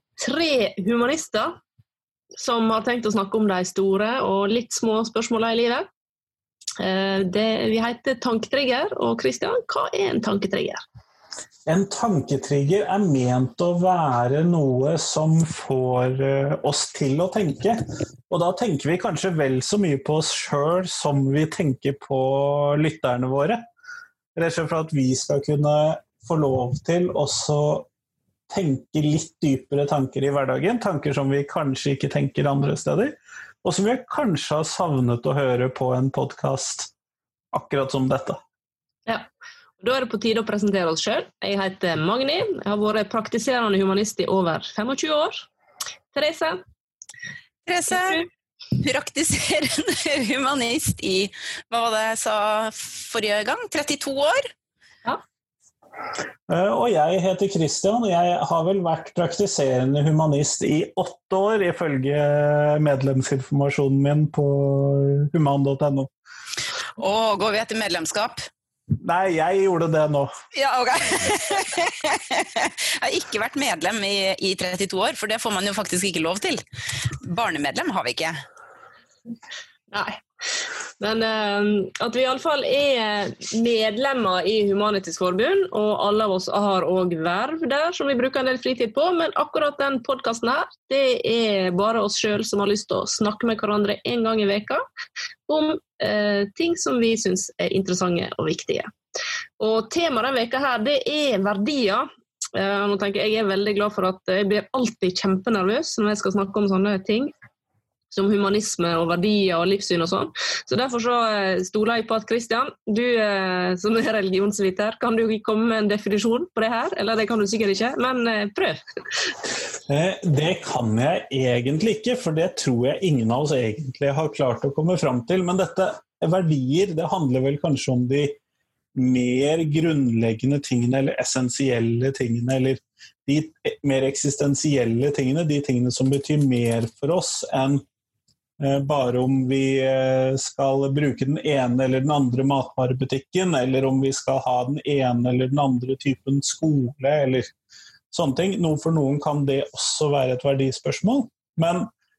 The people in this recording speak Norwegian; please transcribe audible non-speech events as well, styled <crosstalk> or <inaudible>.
tre humanister som har tenkt å snakke om de store og litt små spørsmåla i livet. Eh, det, vi heter Tanketrigger, og Kristian, hva er en tanketrigger? En tanketrigger er ment å være noe som får eh, oss til å tenke. Og da tenker vi kanskje vel så mye på oss sjøl som vi tenker på lytterne våre. Rett og slett for at vi skal kunne få lov til også tenke litt dypere tanker i hverdagen. Tanker som vi kanskje ikke tenker andre steder. Og som vi kanskje har savnet å høre på en podkast akkurat som dette. Ja, da er det på tide å presentere oss sjøl. Jeg heter Magni. Jeg har vært praktiserende humanist i over 25 år. Therese? Therese, praktiserende <laughs> humanist i hva var det jeg sa forrige gang? 32 år? Ja. Eh, og jeg heter Christian, og jeg har vel vært praktiserende humanist i åtte år, ifølge medlemsinformasjonen min på human.no. Og går vi etter medlemskap? Nei, jeg gjorde det nå. Ja, ok. <laughs> jeg har ikke vært medlem i, i 32 år, for det får man jo faktisk ikke lov til. Barnemedlem har vi ikke. Nei. Men uh, at vi iallfall er medlemmer i Humanitisk Forbund, og alle av oss har òg verv der som vi bruker en del fritid på. Men akkurat den podkasten her, det er bare oss sjøl som har lyst til å snakke med hverandre en gang i veka om uh, ting som vi syns er interessante og viktige. Og temaet denne veka her, det er verdier. Uh, nå tenker Jeg jeg er veldig glad for at jeg blir alltid kjempenervøs når jeg skal snakke om sånne ting som humanisme og verdier og livssyn og sånn. Så Derfor så eh, stoler jeg på at Kristian, du eh, som er religionsviter, kan du komme med en definisjon på det her? Eller det kan du sikkert ikke, men eh, prøv. <laughs> Det kan jeg egentlig ikke, for det tror jeg ingen av oss egentlig har klart å komme fram til. Men dette verdier, det handler vel kanskje om de mer grunnleggende tingene, eller essensielle tingene, eller de mer eksistensielle tingene, de tingene som betyr mer for oss enn bare om vi eh, skal bruke den ene eller den andre matvarebutikken, eller om vi skal ha den ene eller den andre typen skole, eller sånne ting. Noe for noen kan det også være et verdispørsmål. Men